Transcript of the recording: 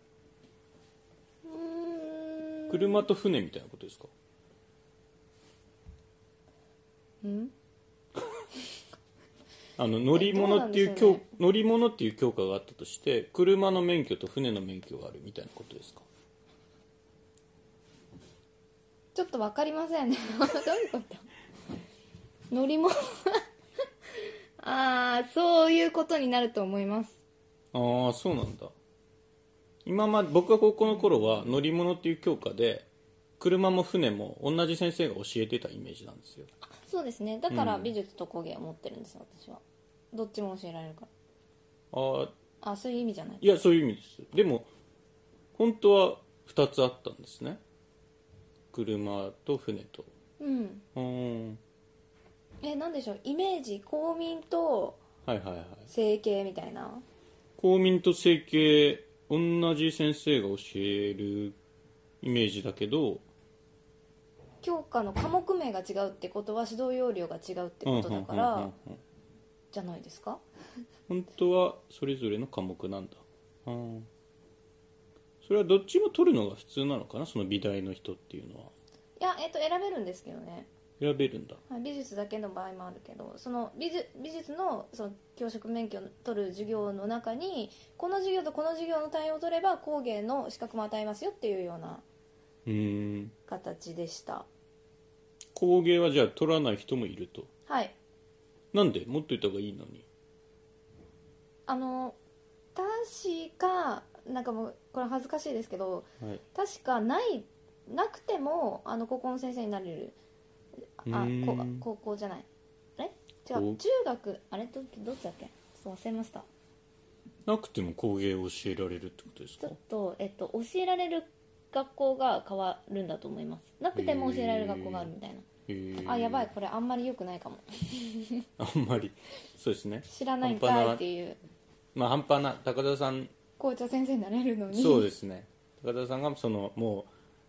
うーん車と船みたいなことですかうんあの乗り物っていえうどう教なんでしょ乗り物っていう教科があったとして車の免許と船の免許があるみたいなことですかちょっとわかりませんね どういうこと乗り物 ああそういうことになると思いますああそうなんだ今まで僕が高校の頃は乗り物っていう教科で車も船も同じ先生が教えてたイメージなんですよそうですねだからうん美術と工芸を持ってるんですよ私はどっちも教えられるかああらあそういう意味じゃないいやそういう意味ですでも本当は2つあったんですね車と船とうんうーんえなんでしょうイメージ公民とはいはいはい整形みたいな公民と整形同じ先生が教えるイメージだけど教科の科目名が違うってことは指導要領が違うってことだから、うんうんうんうんじゃないですか本当はそれぞれの科目なんだうんそれはどっちも取るのが普通なのかなその美大の人っていうのはいやえっと選べるんですけどね選べるんだはい美術だけの場合もあるけどその美術美術のその教職免許を取る授業の中にこの授業とこの授業の単位を取れば工芸の資格も与えますよっていうようなうーん形でした工芸はじゃあ取らない人もいるとはいなんで持っといた方がいいのにあの確かなんかもうこれ恥ずかしいですけどはい確かないなくてもあの高校の先生になれるあうーんこ高校じゃないあれ違こうう中学あれどどっちだっけちょっと忘れましたなくても工芸を教えられるってことですちかょっと、えっと、教えられる学校が変わるんだと思いますなくても教えられる学校があるみたいな、へーあやばいこれあんまり良くないか もあんまりそうですね知らないんかいっていうまあ半端な高田さん校長先生になれるのにそうですね高田さんがそのもう